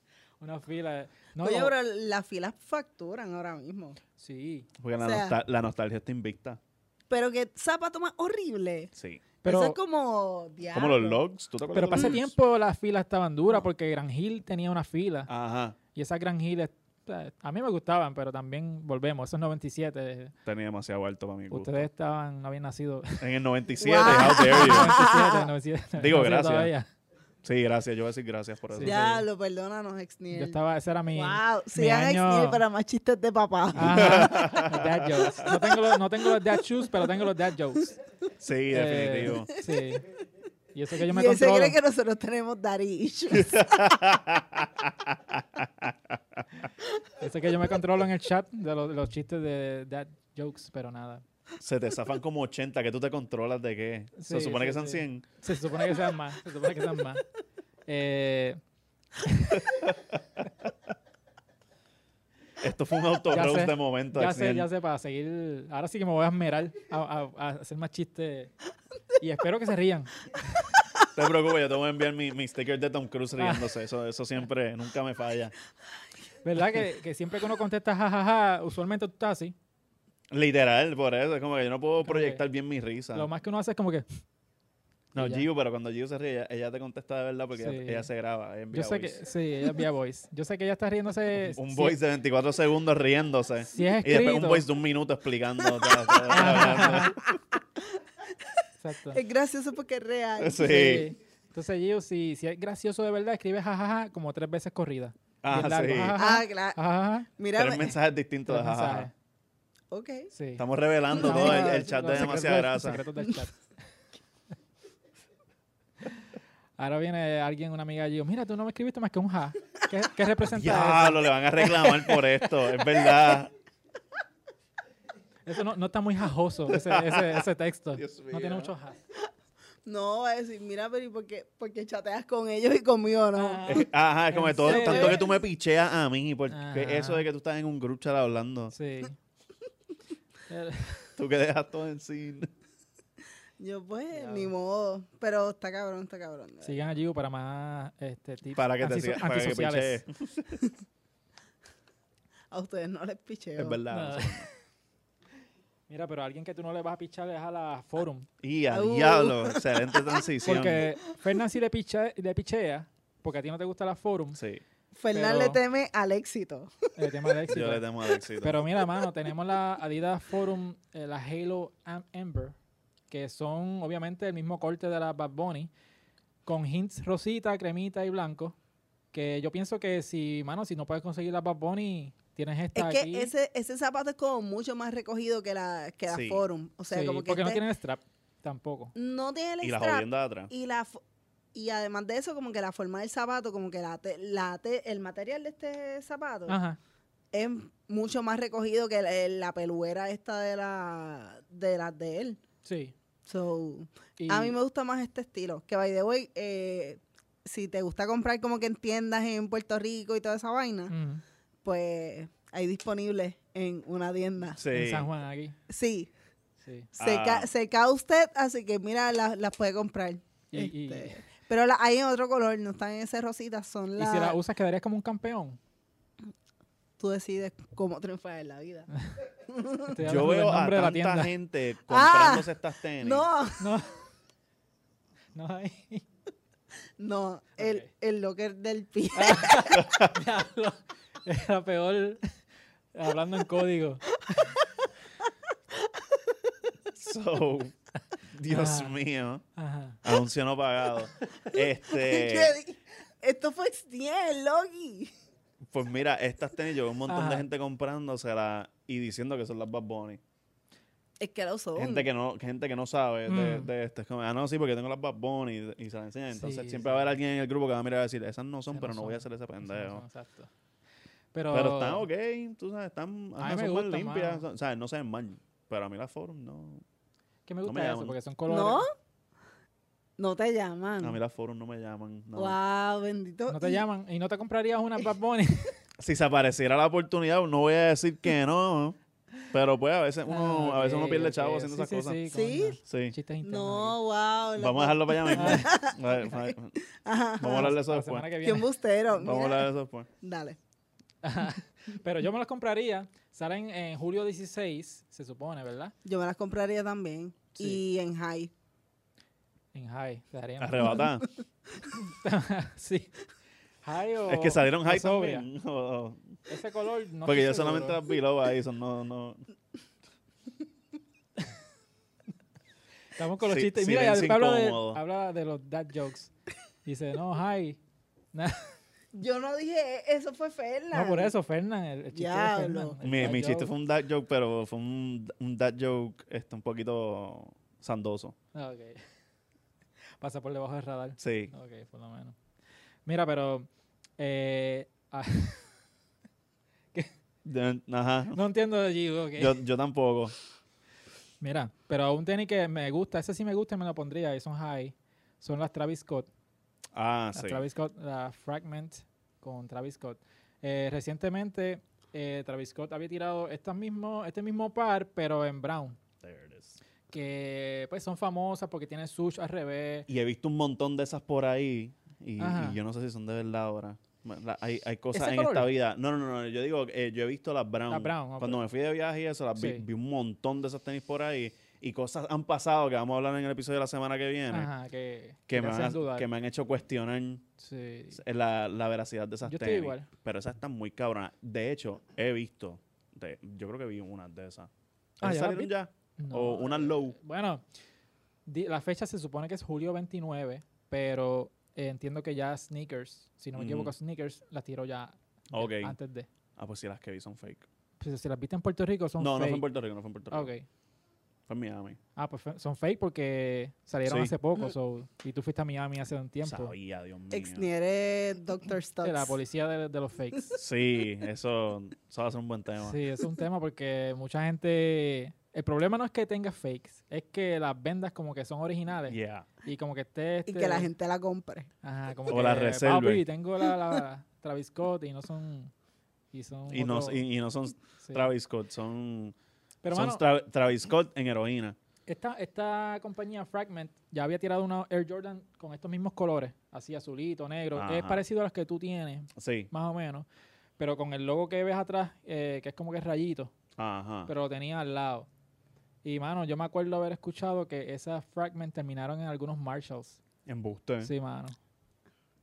una fila. No, Oye, no, pero las filas facturan ahora mismo. Sí, Porque la, O sea- nostal- la nostalgia está invicta. Pero qué zapato más horrible. Sí. pero, Eso es como... Como diablo. los logs. ¿Tú te acuerdas pero de los para ese logs? tiempo las filas estaban duras porque Gran Hill tenía una fila Ajá. y esas Gran Hill eh, a mí me gustaban, pero también volvemos, esos 97, Tenía demasiado alto para mi gusto. ustedes estaban, no habían nacido. En el 97, Wow. how dare you. 97, 97, Digo, no sé gracias. todavía. Sí, gracias. Yo voy a decir gracias por eso. Sí. Diablo, perdónanos, ex Yo estaba, ese era mi, Wow, mi sigan ex año- Ah, para más chistes de papá. Ajá, los dad jokes. No tengo, los, no tengo los dad shoes, pero tengo los dad jokes. Sí, Eh, definitivo. sí. Y eso que yo me y él se controlo. cree que nosotros tenemos daddy issues. Eso que yo me controlo en el chat de los, los chistes de dad jokes, pero nada. Se te zafan como 80, que tú te controlas de qué. Se Sí, supone sí, que son sí. 100. Se supone que sean más. Se supone que sean más. Eh, Esto fue un auto Ya sé, de momento. ya sé, Axniel. ya sé, para seguir. Ahora sí que me voy a esmerar a, a- a hacer más chistes. Y espero que se rían. No te preocupes, yo te voy a enviar mi, mi sticker de Tom Ah. Cruise riéndose. Eso, eso siempre, nunca me falla. ¿Verdad? Que, que siempre que uno contesta jajaja, usualmente tú estás así. Literal, por eso. Es como que yo no puedo que- proyectar bien mi risa. Lo más que uno hace es como que. No, y ya. Gio, pero cuando Gio se ríe, ella, ella te contesta de verdad porque Sí. ella, ella se graba. ella envía Yo sé que. voice. Sí, ella es vía voice. Yo sé que ella está riéndose. Un si- voice de 24 segundos riéndose. Si es Y después un escrito. Ah. voice de un minuto explicando. todo, todo, todo, hablando. Exacto. es gracioso porque es real. Sí. Entonces, Gio, si, si es gracioso de verdad, escribe jajaja como tres veces corrida. Ah, Bien largo, sí. jajaja. Ah, claro. Ajá, Mira, Tres mensajes distintos de tres jajaja. mensajes. ok. Sí. Estamos revelando Estamos- todo el, el chat de los secretos- demasiada los grasa. secretos del chat. Ahora viene alguien, una amiga, y yo, mira, tú no me escribiste más que un ja. ¿Qué, qué representa eso? Diablo, le van a reclamar por esto, es verdad. Eso no, no está muy jajoso, ese, ese, ese texto. Dios No tiene mío. mucho jas. No, va a decir, mira, pero ¿y por qué, por qué chateas con ellos y conmigo no? Ah. Es- Ajá, es como que ¿En todo serio? tanto que tú me picheas a mí, porque Ajá. eso de que tú estás en un group chat hablando, Sí. Eh, tú que dejas todo en sí. Yo, pues, Diablo. ni modo. Pero está cabrón, está cabrón. de verdad. Sigan a Gigo para más este, tips Para que te antiso- siga- para que antisociales. pichees. A ustedes no les picheo. Es verdad. No. Mira, pero alguien que tú no le vas a pichar es a la Forum. Y a Uh. diablo, excelente transición. Porque Fernan sí le, picha, le pichea, porque a ti no te gusta la Forum, Sí, Fernan Pero- le teme al éxito. el tema del éxito. yo le temo al éxito. pues. Pero mira, mano, tenemos la Adidas Forum, eh, la Halo Am- Amber, que son obviamente el mismo corte de la Bad Bunny, con hints rosita, cremita y blanco. Que yo pienso que si, mano, si no puedes conseguir la Bad Bunny, tienes Es esta que aquí. ese, ese zapato es como mucho más recogido que la, que la Sí. Forum. O sea, Sí, como que porque no este- tienen strap tampoco. no tiene el y la strap. jodienda de atrás. Y, la, fo- y además de eso, como que la forma del zapato, como que la te- la te- el material de este zapato Ajá. es mucho más recogido que la, la peluera esta de la de las de él. Sí. So, Y- a mí me gusta más este estilo. Que by the way, eh, si te gusta comprar como que en tiendas en Puerto Rico y toda esa vaina, Ujú. pues hay disponible en una tienda. Sí. En San Juan aquí. Sí, Sí. cerca, Ah. cerca a usted, así que mira, las las puede comprar. Y, y- Este, pero las hay en otro color, no están en ese rosita, son y las... si la usas, quedarías como un campeón. tú decides cómo triunfar en la vida. Estoy Yo hablando del veo a nombre de la tanta tienda. Ah. gente comprándose estas tenis. No, No. No hay. no, el, Ok. el locker del pie. Diablo. Era peor hablando en código. So, Dios Ah. mío. Ajá. Anuncio no pagado. Este, Yo dije, Esto fue extiel, Loki. pues mira, estas tenis yo veo un montón Ajá. de gente comprándoselas y diciendo que son las Bad Bunny. Es que lo son. Gente que no, gente que no sabe de, Oh. Mm. de esto. Es como, ah, no, sí, porque tengo las Bad Bunny y, y se las enseñan. Entonces Sí, siempre sí. va a haber alguien en el grupo que va a mirar y va a decir, esas no son, Esas pero no no voy a son. hacer ese Sí, no, pendejo. exacto. Pero, Pero están ok, tú sabes, están, A ajá, mí me son más gustan, limpias. mano. son- o sea, no se ven mal. Pero a mí las Forum no. ¿Qué me no gusta me eso? llaman. Porque son colores. ¿No? No te llaman. A mí las Forum no me llaman. no. Wow, bendito. No te Y- llaman y no te comprarías una Bad Bunny. Si se apareciera la oportunidad, no voy a decir que no. Pero pues a veces uno, Ah, a veces uno ok, pierde ok, chavo ok. haciendo Sí, esas sí, cosas. Sí, ¿Sí? coño. Sí. Chistes internos No, wow. loco. Vamos a dejarlo para allá mismo. A ver, a ver, Ajá. Vamos a hablar de eso ahí. La después. semana que Qué viene. embustero. Vamos a mira. hablar de eso después. Dale. Pero yo me las compraría. Salen en julio 16, se supone, ¿verdad? Yo me las compraría también. Sí. Y en high. En High. Te darían- Arrebatada. sí. High o. Es que salieron o high sobria. también. O- o- Ese color no Porque estoy yo solamente seguro. las vi luego ahí, son no, no. Estamos con los Sí, chistes. Mira, silencio ya habla de, incómodo. habla de los dad jokes. Dice, no, hi. Yo no dije, eso fue Ferla. No, por eso, Fernan. El, el chiste de Diablo. Fernan, el Mi, dad mi chiste joke. fue un dad joke, pero fue un, un dad joke este, un poquito sandoso. Ah, ok. Pasa por debajo del radar. Sí. Ok, por lo menos. Mira, pero. eh, ah, Yo- Ajá. no entiendo de Gigo. ok. Yo, yo tampoco. Mira, pero a un tenis que me gusta, ese sí me gusta y me lo pondría, y son high. Son las Travis Scott. Ah, la sí. Travis Scott, la Fragment con Travis Scott. Eh, recientemente, eh, Travis Scott había tirado estas mismo, este mismo par, pero en brown. There it is. Que pues son famosas porque tienen sush al revés. Y he visto un montón de esas por ahí. Y, Ajá. y yo no sé si son de verdad ahora. Ma- la- hay, hay cosas ¿Ese en color? esta vida. No, no, no. no, Yo digo, eh, yo he visto las Brown. Las Ah, brown, ok. Cuando me fui de viaje y eso, las vi, Sí. vi un montón de esas tenis por ahí. Y cosas han pasado que vamos a hablar en el episodio de la semana que viene. Ajá, que, Que, te me hacen han, dudar. que me han hecho cuestionar Sí. la, la veracidad de esas Yo estoy tenis. igual. Pero esas están muy cabronas. De hecho, he visto. de- yo creo que vi unas de esas. Ah, ¿Esas ¿ya las salieron vi? ya? No. eh, O unas low. Bueno, di- la fecha se supone que es julio 29, pero eh, entiendo que ya Sneakers, si no me Ujú. equivoco, Sneakers las tiró ya eh, Ok. antes de. Ah, pues sí, las que vi son fake. Pues, si las viste en Puerto Rico son no, no fue en fake. Puerto Rico, no fue en Puerto Rico. Ah, ok. Fue en Miami. Ah, pues fe- son fake porque salieron Sí. hace poco. so, y tú fuiste a Miami hace un tiempo. Sabía, Dios mío. Ex ni eres Dr. Sí, Stokes. La policía de, de los fakes. Sí, eso, eso va a ser un buen tema. Sí, es un tema porque mucha gente... El problema no es que tengas fakes, es que las vendas como que son originales Yeah. y como que esté... Y este- que la gente la compre. Ajá, como O que, la reserve. Papi, tengo la, la Travis Scott y no son... Y son... Y no, otro- y, y no son sí. Travis Scott, son, Pero son mano, Tra- Travis Scott en heroína. esta, esta compañía Fragment ya había tirado una Air Jordan con estos mismos colores, así azulito, negro. Es Ajá. parecido a los que tú tienes, Sí, más o menos. Pero con el logo que ves atrás, eh, que es como que rayito. ajá. pero lo tenía al lado. Y mano, yo me acuerdo haber escuchado que esas fragments terminaron en algunos Marshalls. Embuste. Sí, mano.